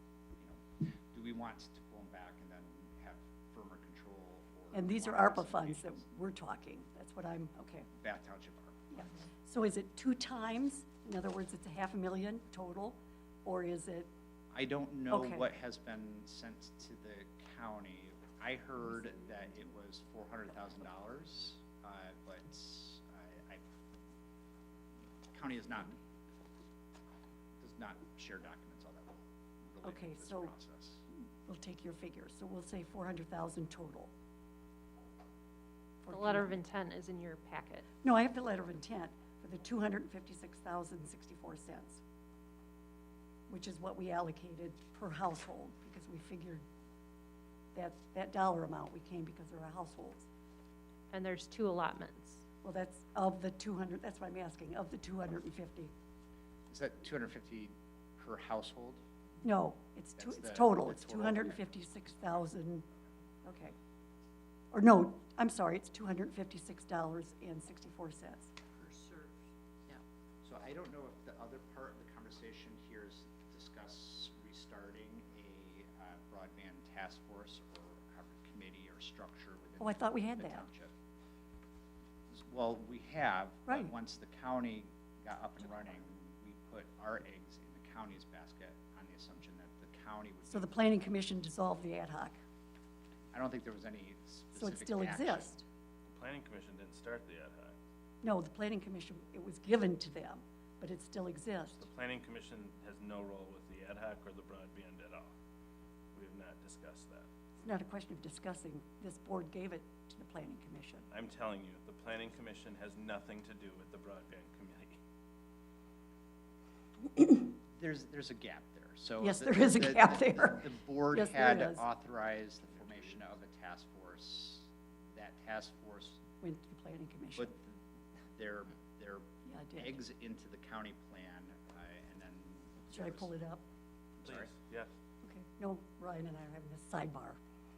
you know, do we want to pull them back and then have firmer control? or And these are more ARPA funds that specifications? we're talking, that's what I'm, okay, Bath Township ARPA. yeah. So is it two times, in other words, it's a half a million total, or is it, I don't know Okay. what has been sent to the county. I heard that it was four hundred thousand dollars, uh, but I, I, county is not, does not share documents all that well Okay, related to this so- process. we'll take your figures, so we'll say four hundred thousand total. The For letter of intent is in your packet. No, I have the letter of intent for the two hundred and fifty-six thousand sixty-four cents, which is what we allocated per household, because we figured that, that dollar amount we came because there are households. And there's two allotments. Well, that's of the two hundred, that's what I'm asking, of the two hundred and fifty. Is that two hundred and fifty per household? No, it's two, That's it's the- total, the it's two total, hundred and fifty-six thousand, okay. Or no, I'm sorry, it's two hundred and fifty-six dollars and sixty-four cents. So I don't know if the other part of the conversation here is discuss restarting a uh, broadband task force or a committee or structure within. Oh, I thought we had the that. township. Well, we have, but Right. once the county got up and running, we put our eggs in the county's basket on the assumption that the county would. So the be- planning commission dissolved the ad hoc, I don't think there was any so it specific still action. exists. The planning commission didn't start the ad hoc. No, the planning commission, it was given to them, but it still exists. The planning commission has no role with the ad hoc or the broadband at all. We have not discussed that. It's not a question of discussing, this board gave it to the planning commission. I'm telling you, the planning commission has nothing to do with the broadband committee. There's, there's a gap there, so. Yes, the- there is a the- gap there. The board Yes, there had is. authorized the formation of a task force. That task force went to the planning commission. put their, their Yeah, I did. eggs into the county plan, uh, and then. Should I pull it up? Sorry. Please, Yes. Okay, no, Ryan and I are having this sidebar.